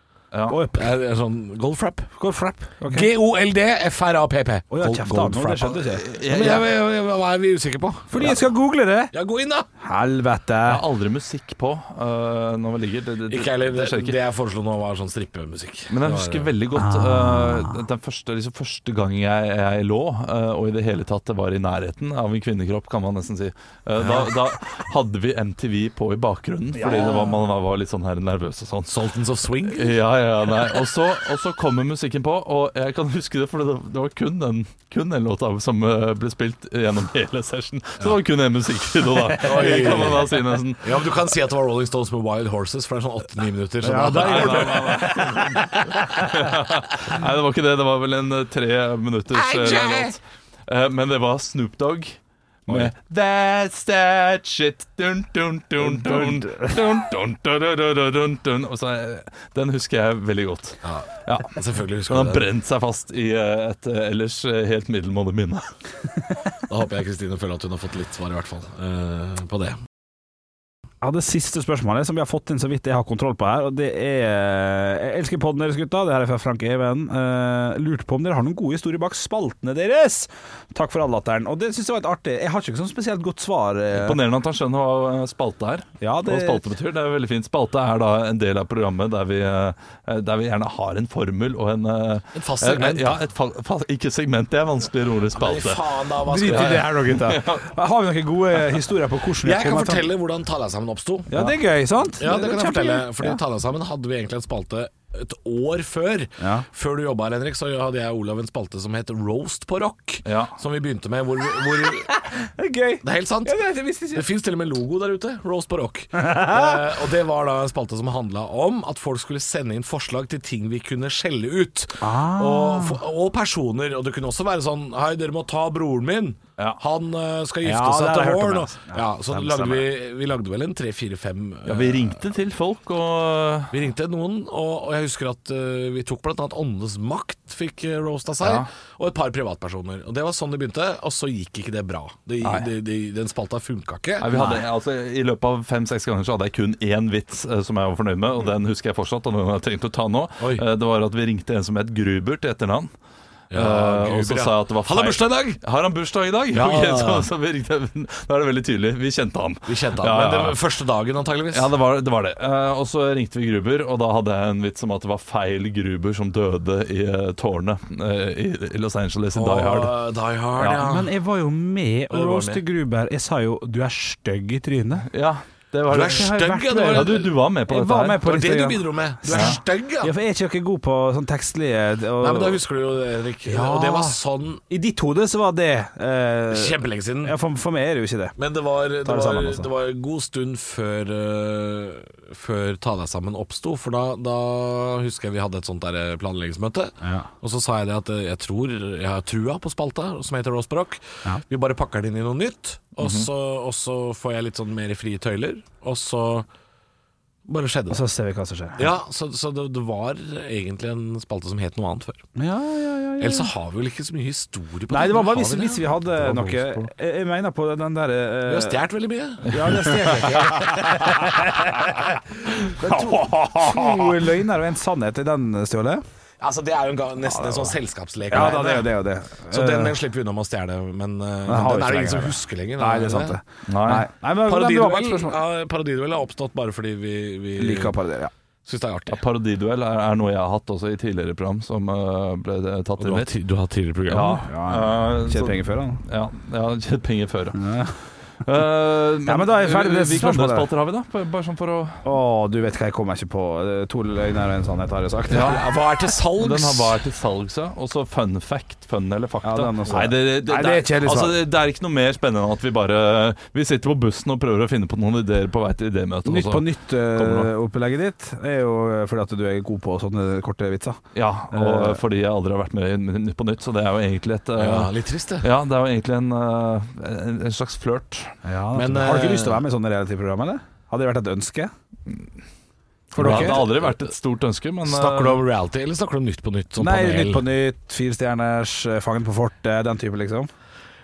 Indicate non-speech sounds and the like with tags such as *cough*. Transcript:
Ja. Oi, Det er, det er sånn Goldfrapp. Gå frapp. Ok. G-O-L-D-F-R-A-P-P. Å ja, kjeft da, nå, det skjønte jeg ikke. Men jeg, jeg, jeg, hva er vi usikre på? Fordi jeg skal google det! Ja, gå inn, da! Helvete. Jeg har aldri musikk på øh, når vi ligger. Det, det, Ikke heller. det Det, skjer ikke. det jeg foreslo nå, var sånn strippemusikk. eh, Men jeg husker veldig godt øh, den første, liksom, første gang jeg, jeg lå, øh, og i det hele tatt var i nærheten av en kvinnekropp, kan man nesten si. Øh, da, da hadde vi MTV på i bakgrunnen, fordi det var, man var litt sånn her nervøs og sånn. Sultans of Swing. Ja, ja, nei. Og så, og så kommer musikken på, og jeg kan huske det, for det, det var kun den, kun den låta som eh, ble spilt gjennom hele session. Så det var kun én musikkvideo, da. Det kan man da si nesten. Ja, men Du kan si at det var Rolling Stones med Wild Horses, for det er sånn åtte-ni minutter. Så Ja, da- der- Nei, nei, nei, *laughs* nei. Nei, det var ikke det. Det var vel en eh, tre minutters eh, lang låt. Eh, Men det var Snoop Dogg med That's that shit dun, dun, dun, dun, dun, dun, dun, dun, dun, dun, dun. Og så, eh, Den husker jeg veldig godt. Ja. Selvfølgelig Den har husker du det. brent seg fast i eh, et eh, ellers eh, helt middelmådig minne. Da håper jeg Kristine føler at hun har fått litt svar, i hvert fall, eh, på det. har det siste spørsmålet, som vi har fått inn så vidt jeg har kontroll på her. Og det er eh, Jeg elsker podden deres, gutta. Det her er fra Frank Even. Eh, lurte på om dere har noen gode historier bak spaltene deres. Takk for all latteren. Og det syns jeg var litt artig. Jeg har ikke sånn spesielt godt svar. eh. Imponerende at han skjønner hva eh, spalte er. Ja, Hva det- spalte betyr. Det er veldig fint. Spalte er da en del av programmet der vi, eh, der vi gjerne har en formel og en eh, Et fast segment, Ja, et fa fa ikke segment. Det er vanskeligere ord i spalte. faen da, hva Drit i det her nå, *laughs* gutta. Har vi noen gode historier på hvordan vi Jeg kan kommer til- fortelle hvordan Tala sammen oppsto. Ja, det er gøy, sant? Ja, det kan jeg Kjempegøy. fortelle. Fordi Ja. Tala sammen hadde vi egentlig en spalte et år før. Ja. Før du jobba her, Henrik, så hadde jeg og Olav en spalte som het Roast på rock. Ja. Som vi begynte med hvor, hvor Det Det er gøy. er helt sant. Ja, det, det visste jeg Det ikke. fins til og med logo der ute. Roast på rock. *laughs* Eh, og det var da en spalte som handla om at folk skulle sende inn forslag til ting vi kunne skjelle ut. Ah. Og, fo- og personer. Og det kunne også være sånn Hei, dere må ta broren min. Ja. Han eh, skal gifte Ja, det seg har jeg til hørt om, altså. våren. ja. og- Ja, så det lagde stemmer. vi, vi lagde vel en tre-fire-fem Ja, vi ringte til folk og Vi ringte noen, og, og jeg husker at eh, vi tok blant annet Åndenes makt fikk uh, roasta seg, Ja. og et par privatpersoner. Og Det var sånn det begynte, og så gikk ikke det bra. Det, Nei. det, det, den spalta funka ikke. Nei, vi hadde, altså, I løpet av fem-seks ganger så hadde jeg kun én vits eh, som jeg var fornøyd med, og den husker jeg fortsatt. Og den har jeg tenkt å ta nå. Oi. Eh, Det var at vi ringte en som het Gruber til etternavn. Ja, Eh, og så Gruber, ja. sa jeg at det var Han har feil. bursdag i dag! Har han bursdag i dag? Ja. Ok, så, så vi ringte, da er det veldig tydelig. Vi kjente han. Vi kjente han, Ja, ja, men det ja. var første dagen antageligvis. Ja, det var det. Var det. Eh, og så ringte vi Gruber, og da hadde jeg en vits om at det var feil Gruber som døde i eh, tårnet eh, i, i Los Angeles i Die Hard. Og, Die Hard, ja. Ja, Men jeg var jo med var og roaste med. Gruber. Jeg sa jo 'du er stygg i trynet'. Ja, det var Du er det. stygg, Jeg har vært ja, det med. var- ja, du, du var med på Jeg dette var her. med på det var det Instagram. du bidro med. Du er Ja. stygg, ja. Ja, for jeg er ikke noe god på sånn tekstlige og, Nei, men Da husker du jo det, Henrik. Ja. Og det var sånn I ditt hode så var det eh, kjempelenge siden. ja, for, for meg er det jo ikke det. Men det var, det, Ta deg var, sammen, altså. det var en god stund før, eh, før Ta deg sammen oppsto, for da, da husker jeg vi hadde et sånt der eh, planleggingsmøte. Ja. Og så sa jeg det at eh, jeg tror jeg har trua på spalta, som heter Ross Barock. Ja. Mhm. Vi bare pakker den inn i noe nytt, og, så, og så får jeg litt sånn mer frie tøyler, og så bare skjedde Og det. så ser vi hva som skjer. Ja, så, så det, det var egentlig en spalte som het noe annet før. Ja, ja, ja, ja. Ellers så har vi vel ikke så mye historie på Nei, det var bare hvis, Har vi det? hvis vi hadde Det var noe Jeg, bonusbord. jeg mener på den eh, derre Vi har stjålet veldig mye. Ja, det stjal jeg. Det er to, to løgner og en sannhet i den stjålet. Altså, det er jo en ga- nesten en sånn selskapslek. Ja, da, det er jo det. og det. Så den, Eh, den slipper vi unna med å stjele, men eh, har den vi er det ikke ingen som lenger. husker lenger. Nei, det er sant, det. Nei. Nei, nei men men det var bare et Parodiduell, spørsmål. ja, parodiduell er eh, oppstått bare fordi vi, vi Liker parodier, ja. syns det er artig. Ja, parodiduell er, er noe jeg har hatt også i tidligere program som eh, ble eh, tatt inn litt. du har tidligere Ja, Ja, eh, så- Tjent penger før, da. Ja, jeg har tjent penger *laughs* før, ja. Ja. Eh, men, Ja, men da er vi ferdig med det Hvilke andre spørsmålet. spalter har vi, da? Bare- Bare sånn for å Å, du vet hva jeg kommer ikke på. Eh, To løgner og en sannhet, har jeg sagt. Hva er til salgs? Den har vært til salgs, ja. Og så fun fact. Fun eller fakta. Ja, den også. Nei, det, det, det, Nei, det er kjedelig altså, svar. det, det er ikke noe mer spennende enn at vi bare Vi sitter på bussen og prøver å finne på noen ideer på vei til idémøtet. *laughs* Nytt også. på nytt-opplegget Kommer ditt er jo eh, fordi at du er god på sånne korte vitser. Ja, og Eh. fordi jeg aldri har vært med i Nytt på nytt, så det er jo egentlig et eh, ja, ja. litt trist, det. det er jo egentlig en, eh, en, en slags flørt. Men, Men, har du ikke eh, lyst til å være med i sånne reality-program, eller? Hadde det vært et ønske? For Det dere? hadde aldri vært et stort ønske, men eh, Snakker du om reality, eller snakker du om Nytt på Nytt? Som Nei, panel? Nytt på nytt, Fire stjerners, eh, Fangen på fortet, den type, liksom. eh,